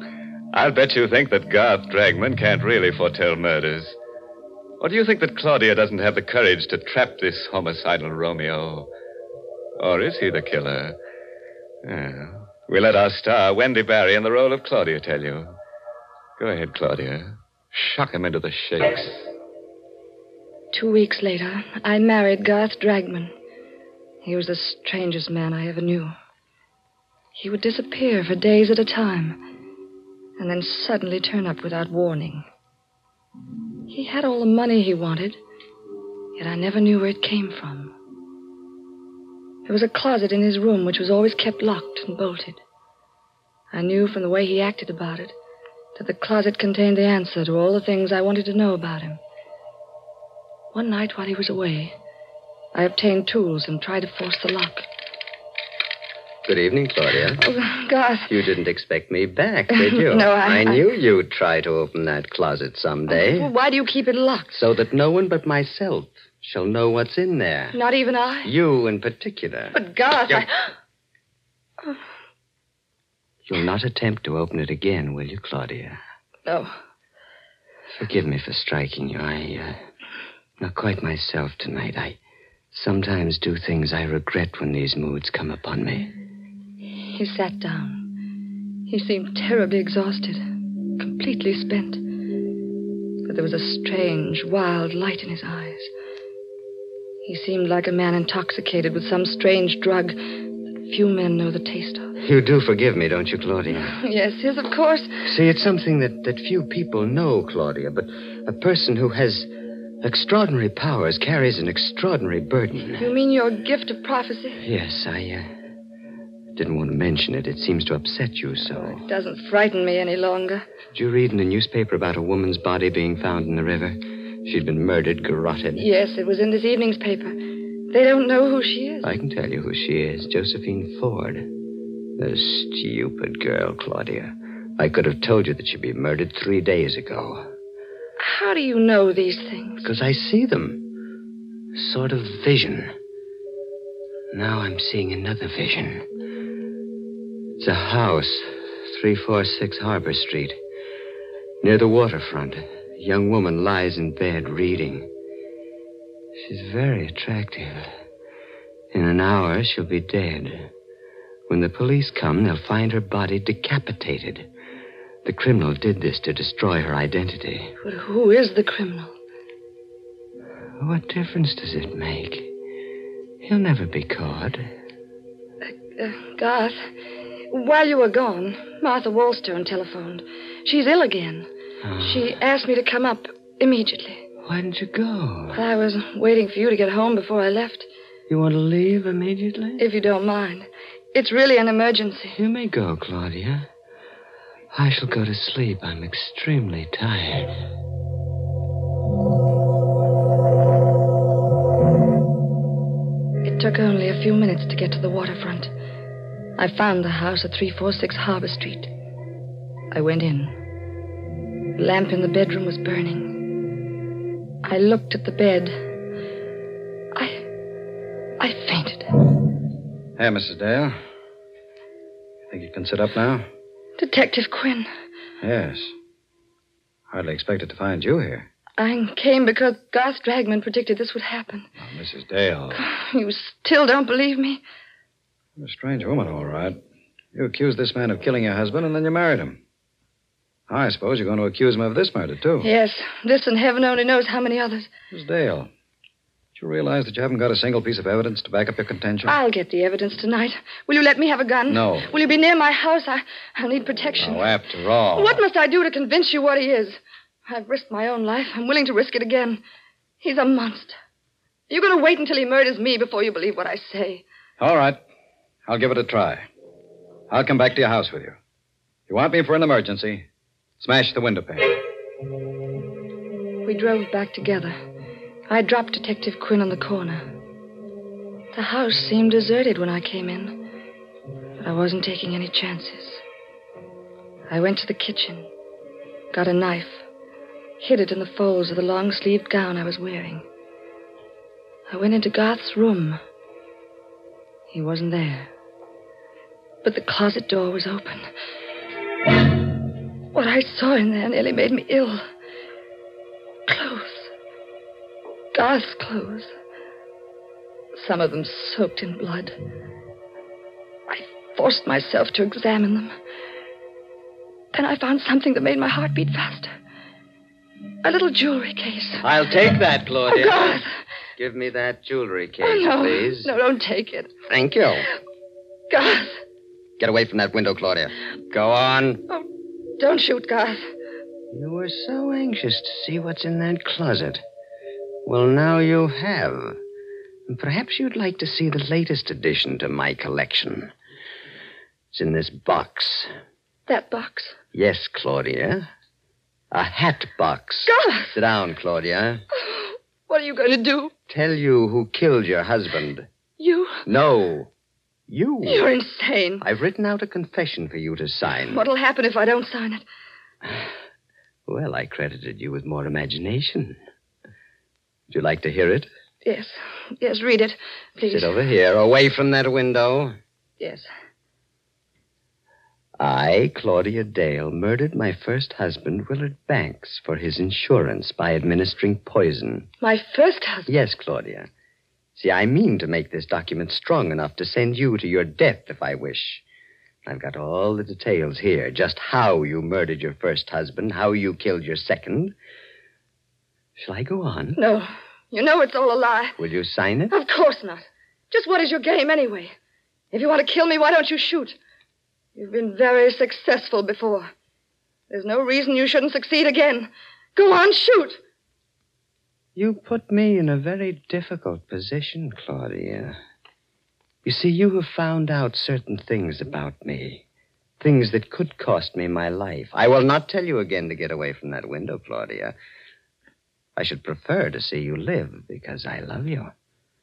I'll bet you think that Garth Dragman can't really foretell murders. Or do you think that Claudia doesn't have the courage to trap this homicidal Romeo? Or is he the killer? Well, we let our star, Wendy Barrie, in the role of Claudia tell you. Go ahead, Claudia. Shock him into the shakes. Two weeks later, I married Garth Dragman. He was the strangest man I ever knew. He would disappear for days at a time, and then suddenly turn up without warning. He had all the money he wanted, yet I never knew where it came from. There was a closet in his room which was always kept locked and bolted. I knew from the way he acted about it that the closet contained the answer to all the things I wanted to know about him. One night while he was away, I obtained tools and tried to force the lock. Good evening, Claudia. Oh, Garth. You didn't expect me back, did you? No, I- I- knew you'd try to open that closet someday. Well, why do you keep it locked? So that no one but myself shall know what's in there. Not even I. You in particular. But Garth, You- I... You'll not attempt to open it again, will you, Claudia? No. Forgive me for striking you. I, uh, not quite myself tonight. I sometimes do things I regret when these moods come upon me. He sat down. He seemed terribly exhausted, completely spent. But there was a strange, wild light in his eyes. He seemed like a man intoxicated with some strange drug that few men know the taste of. You do forgive me, don't you, Claudia? Yes, yes, of course. See, it's something that, that few people know, Claudia, but a person who has extraordinary powers carries an extraordinary burden. You mean your gift of prophecy? Yes, I uh, didn't want to mention it. It seems to upset you so. It doesn't frighten me any longer. Did you read in the newspaper about a woman's body being found in the river? She'd been murdered, garroted. Yes, it was in this evening's paper. They don't know who she is. I can tell you who she is Josephine Ford. The stupid girl, Claudia. I could have told you that she'd be murdered three days ago. How do you know these things? Because I see them. Sort of vision. Now I'm seeing another vision. It's a house, 346 Harbor Street. Near the waterfront. A young woman lies in bed reading. She's very attractive. In an hour, she'll be dead. When the police come, they'll find her body decapitated. The criminal did this to destroy her identity. But who is the criminal? What difference does it make? He'll never be caught. Uh, Garth, while you were gone, Martha Wallstone telephoned. She's ill again. Oh, She asked me to come up immediately. Why didn't you go? Well, I was waiting for you to get home before I left, You want to leave immediately? if you don't mind. It's really an emergency. You may go, Claudia. I shall go to sleep. I'm extremely tired. It took only a few minutes to get to the waterfront. I found the house at 346 Harbor Street. I went in. The lamp in the bedroom was burning. I looked at the bed. I. I fainted. Hey, Mrs. Dale. Think you can sit up now? Detective Quinn. Yes. Hardly expected to find you here. I came because Garth Dragman predicted this would happen. Oh, Mrs. Dale. You still don't believe me? You're a strange woman, all right. You accused this man of killing your husband, and then you married him. I suppose you're going to accuse him of this murder, too. Yes, this and heaven only knows how many others. Miss Dale, do you realize that you haven't got a single piece of evidence to back up your contention? I'll get the evidence tonight. Will you let me have a gun? No. Will you be near my house? I, I'll need protection. Oh, after all. What must I do to convince you what he is? I've risked my own life. I'm willing to risk it again. He's a monster. You're going to wait until he murders me before you believe what I say. All right. I'll give it a try. I'll come back to your house with you. If you want me for an emergency, smash the window pane. We drove back together. I dropped Detective Quinn on the corner. The house seemed deserted when I came in, but I wasn't taking any chances. I went to the kitchen, got a knife, hid it in the folds of the long sleeved gown I was wearing. I went into Garth's room. He wasn't there. But the closet door was open. What I saw in there nearly made me ill. Clothes. Garth's clothes. Some of them soaked in blood. I forced myself to examine them. Then I found something that made my heart beat faster. A little jewelry case. I'll take that, Claudia. Oh, Garth! Give me that jewelry case, Oh, no. please. No, don't take it. Thank you. Garth! Get away from that window, Claudia. Go on. Oh, don't shoot, Garth. You were so anxious to see what's in that closet. Well, now you have. And perhaps you'd like to see the latest addition to my collection. It's in this box. That box. Yes, Claudia. A hat box. Garth! Sit down, Claudia. What are you going to do? Tell you who killed your husband. You? No. You. You're insane. I've written out a confession for you to sign. What'll happen if I don't sign it? Well, I credited you with more imagination. Would you like to hear it? Yes. Yes, read it, please. Sit over here, away from that window. Yes. I, Claudia Dale, murdered my first husband, Willard Banks, for his insurance by administering poison. My first husband. Yes, Claudia. See, I mean to make this document strong enough to send you to your death if I wish. I've got all the details here just how you murdered your first husband, how you killed your second. Shall I go on? No. You know it's all a lie. Will you sign it? Of course not. Just what is your game, anyway? If you want to kill me, why don't you shoot? You've been very successful before. There's no reason you shouldn't succeed again. Go on, shoot. You put me in a very difficult position, Claudia. You see, you have found out certain things about me. Things that could cost me my life. I will not tell you again to get away from that window, Claudia. I should prefer to see you live because I love you.